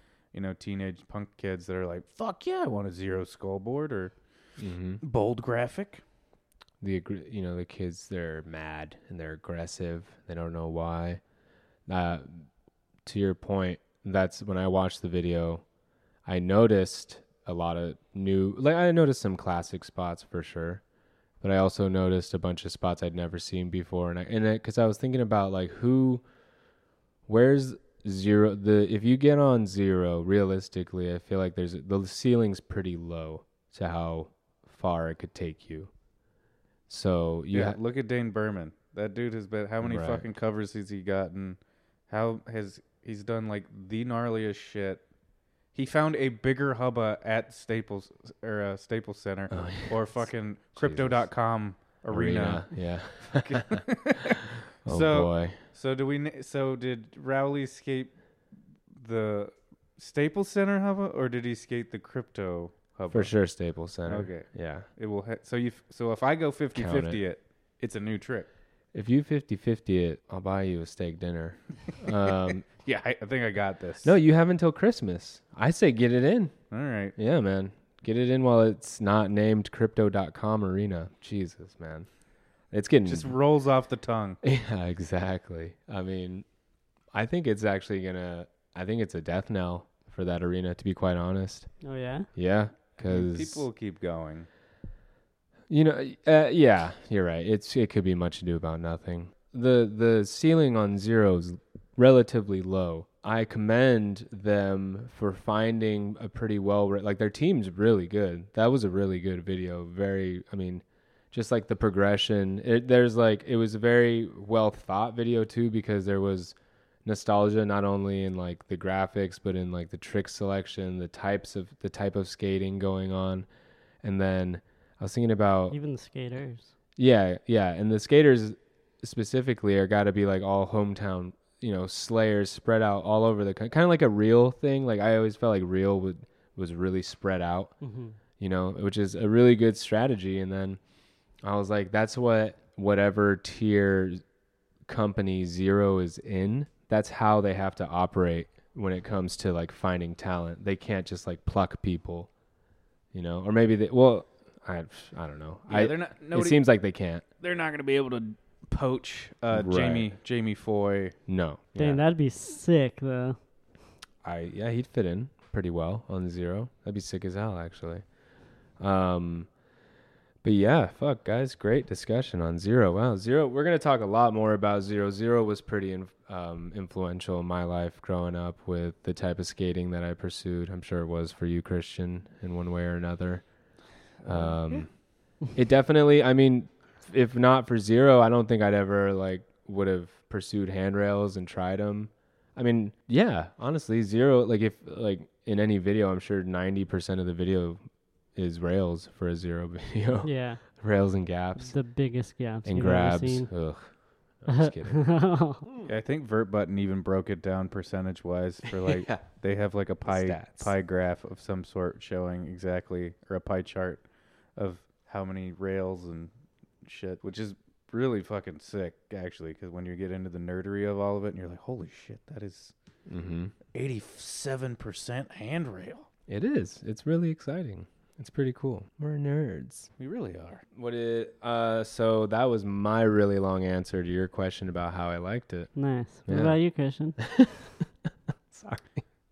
you know, teenage punk kids that are like, "Fuck yeah, I want a zero skull board or Mm-hmm. bold graphic." the aggr- you know the kids they're mad and they're aggressive they don't know why uh, to your point that's when i watched the video i noticed a lot of new like i noticed some classic spots for sure but i also noticed a bunch of spots i'd never seen before and i and because i was thinking about like who where's zero the if you get on zero realistically i feel like there's the ceiling's pretty low to how far it could take you so you yeah, ha- look at Dane Berman. That dude has been how many Right. fucking covers has he gotten? How has he's done like the gnarliest shit? He found a bigger hubba at Staples or uh, Staples Center Oh, yeah. or fucking crypto.com arena. Yeah. oh So- boy. So do we na- so did Rowley escape the Staples Center hubba or did he escape the crypto hubba? For sure Staples Center. Okay. Yeah. It will ha- so you f- so if I go 50-50 it. it. it's a new trick. If you 50-50 it, I'll buy you a steak dinner. um, Yeah, I, I think I got this. no, you have until Christmas. I say get it in. All right. Yeah, man. Get it in while it's not named crypto.com arena. Jesus, man. It's getting just rolls off the tongue. Yeah, exactly. I mean, I think it's actually going to I think it's a death knell for that arena to be quite honest. Oh yeah. Yeah, cuz People keep going. You know, uh, yeah, you're right. It's it could be much ado about nothing. The the ceiling on zero is relatively low. I commend them for finding a pretty well re- like their team's really good. That was a really good video. Very, I mean, just like the progression. It, there's like it was a very well thought video too because there was nostalgia not only in like the graphics but in like the trick selection, the types of the type of skating going on, and then I was thinking about Even the skaters. yeah, yeah, and the skaters specifically are got to be like all hometown, you know, slayers spread out all over the country, kind of like a real thing. Like I always felt like real would was really spread out hmm you know, which is a really good strategy. And then I was like, that's what whatever tier company zero is in, that's how they have to operate when it comes to like finding talent. They can't just like pluck people, you know, or maybe they, well, I, I don't know. Yeah, I, they're not. it Nobody, seems like they can't. they're not going to be able to poach uh, Right. Jamie Jamie Foy. No. Dang, yeah. that'd be sick though. I yeah, he'd fit in pretty well on zero. That'd be sick as hell, actually. Um, but yeah, fuck guys, great discussion on zero. Wow, zero. We're gonna talk a lot more about zero. Zero was pretty in, um, influential in my life growing up with the type of skating that I pursued. I'm sure it was for you, Christian, in one way or another. Um, it definitely. I mean, if not for zero, I don't think I'd ever like would have pursued handrails and tried them. I mean, yeah, honestly, zero. Like if like in any video, I'm sure ninety percent of the video is rails for a zero video. Yeah. rails and gaps The biggest gaps and you've Ever grabs. seen. Ugh. No, I'm just kidding. I think Vert Button even broke it down percentage wise for like Yeah. they have like a pie stats. pie graph of some sort showing exactly or a pie chart of how many rails and shit, which is really fucking sick actually. Because when you get into the nerdery of all of it, and you're like, holy shit, that is Mm-hmm. eighty seven percent handrail. It is. It's really exciting. It's pretty cool. We're nerds. We really are. What it? Uh, so that was my really long answer to your question about how I liked it. nice. What Yeah. about you, Christian? Sorry.